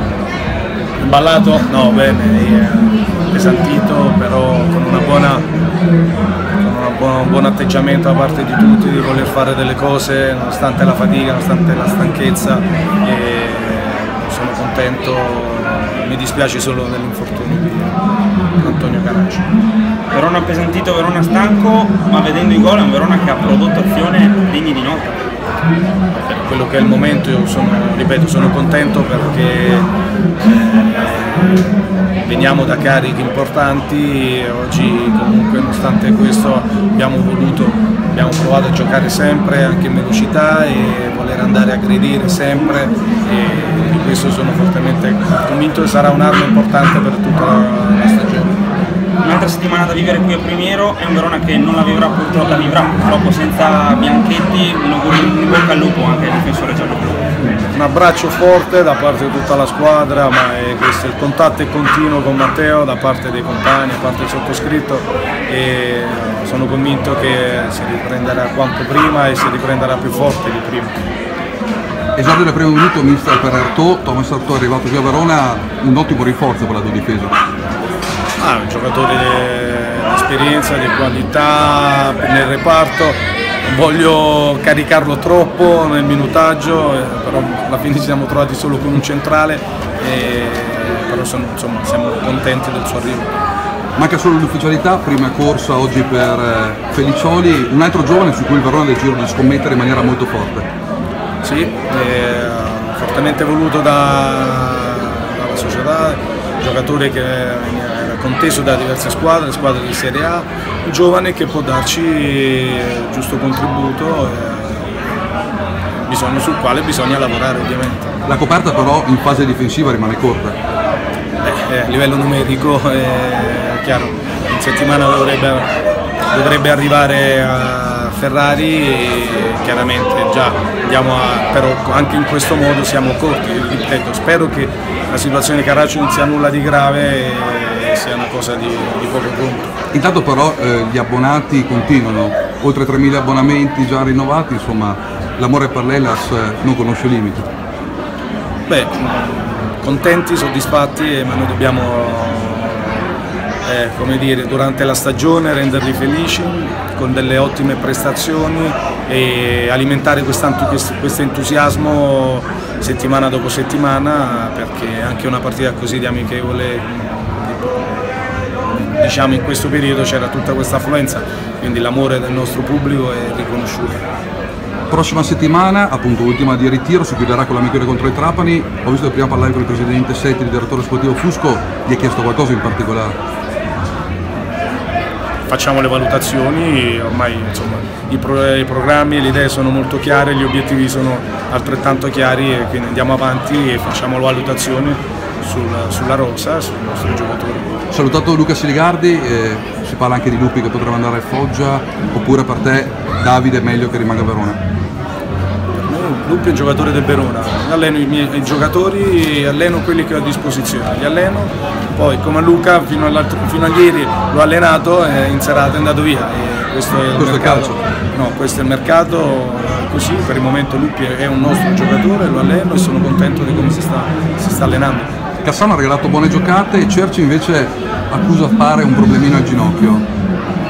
Ballato? No, bene, eh, pesantito, però con, una buona, con una buona, un buon atteggiamento da parte di tutti, di voler fare delle cose nonostante la fatica, nonostante la stanchezza e sono contento, mi dispiace solo dell'infortunio di Antonio Caraccio. Verona appesantito, Verona stanco, ma vedendo i gol è un Verona che ha prodotto azione degni di nota per quello che è il momento io sono, ripeto, sono contento perché veniamo da carichi importanti e oggi comunque nonostante questo abbiamo voluto, abbiamo provato a giocare sempre anche in velocità e voler andare a aggredire sempre e di questo sono fortemente convinto che sarà un'arma importante per tutta la, stagione un'altra settimana da vivere qui a Primiero è un Verona che non la vivrà purtroppo, la vivrà purtroppo senza Bianchetti, un augurio in bocca al lupo anche al difensore giallo. Un abbraccio forte da parte di tutta la squadra, ma è questo, il contatto è continuo con Matteo da parte dei compagni, da parte del sottoscritto e sono convinto che si riprenderà quanto prima e si riprenderà più forte di prima. Esordio del primo minuto mister per Artò, Thomas Artò è arrivato qui a Verona, un ottimo rinforzo per la tua difesa. Ah, un giocatore di esperienza, di qualità nel reparto, voglio caricarlo troppo nel minutaggio, eh, però alla fine ci siamo trovati solo con un centrale, e, però sono, insomma, siamo contenti del suo arrivo. Manca solo l'ufficialità, prima corsa oggi per eh, Felicioli, un altro giovane su cui il Verona ha deciso di scommettere in maniera molto forte. Sì, eh, fortemente voluto da, dalla società, giocatore che conteso da diverse squadre, squadre di Serie A, un giovane che può darci il giusto contributo, eh, bisogno sul quale bisogna lavorare ovviamente. La coperta però in fase difensiva rimane corta? Eh, eh, a livello numerico è chiaro, in settimana dovrebbe, dovrebbe arrivare a Ferrari e chiaramente già andiamo a, però anche in questo modo siamo corti, ripeto, spero che la situazione Caraccio non sia nulla di grave sia una cosa di, di poco conto. Intanto però eh, gli abbonati continuano, oltre 3.000 abbonamenti già rinnovati, insomma l'amore per l'Elas eh, non conosce limiti. Beh, contenti, soddisfatti, ma noi dobbiamo eh, come dire, durante la stagione renderli felici con delle ottime prestazioni e alimentare questo entusiasmo settimana dopo settimana perché anche una partita così di amichevole diciamo in questo periodo c'era tutta questa affluenza, quindi l'amore del nostro pubblico è riconosciuto. Prossima settimana, appunto ultima di ritiro, si chiuderà con l'amichevole contro i Trapani. Ho visto che prima parlare con il presidente Setti, il direttore sportivo Fusco, gli ha chiesto qualcosa in particolare? Facciamo le valutazioni, ormai insomma, i, pro i programmi e le idee sono molto chiare, gli obiettivi sono altrettanto chiari e quindi andiamo avanti e facciamo le valutazioni sul, sulla rosa, sui nostri giocatori. Salutato Luca Siligardi, eh, si parla anche di Lupi che potrebbe andare a Foggia, oppure per te Davide è meglio che rimanga a Verona? Lupi è un giocatore del Verona, alleno i miei i giocatori, alleno quelli che ho a disposizione, li alleno, poi come Luca fino, fino a ieri l'ho allenato e in serata è andato via. Questo è il questo mercato. No, questo è il mercato, così per il momento Lupi è un nostro giocatore, lo alleno e sono contento di come si sta, si sta allenando. Cassano ha regalato buone giocate e Cerci invece accusa a fare un problemino al ginocchio.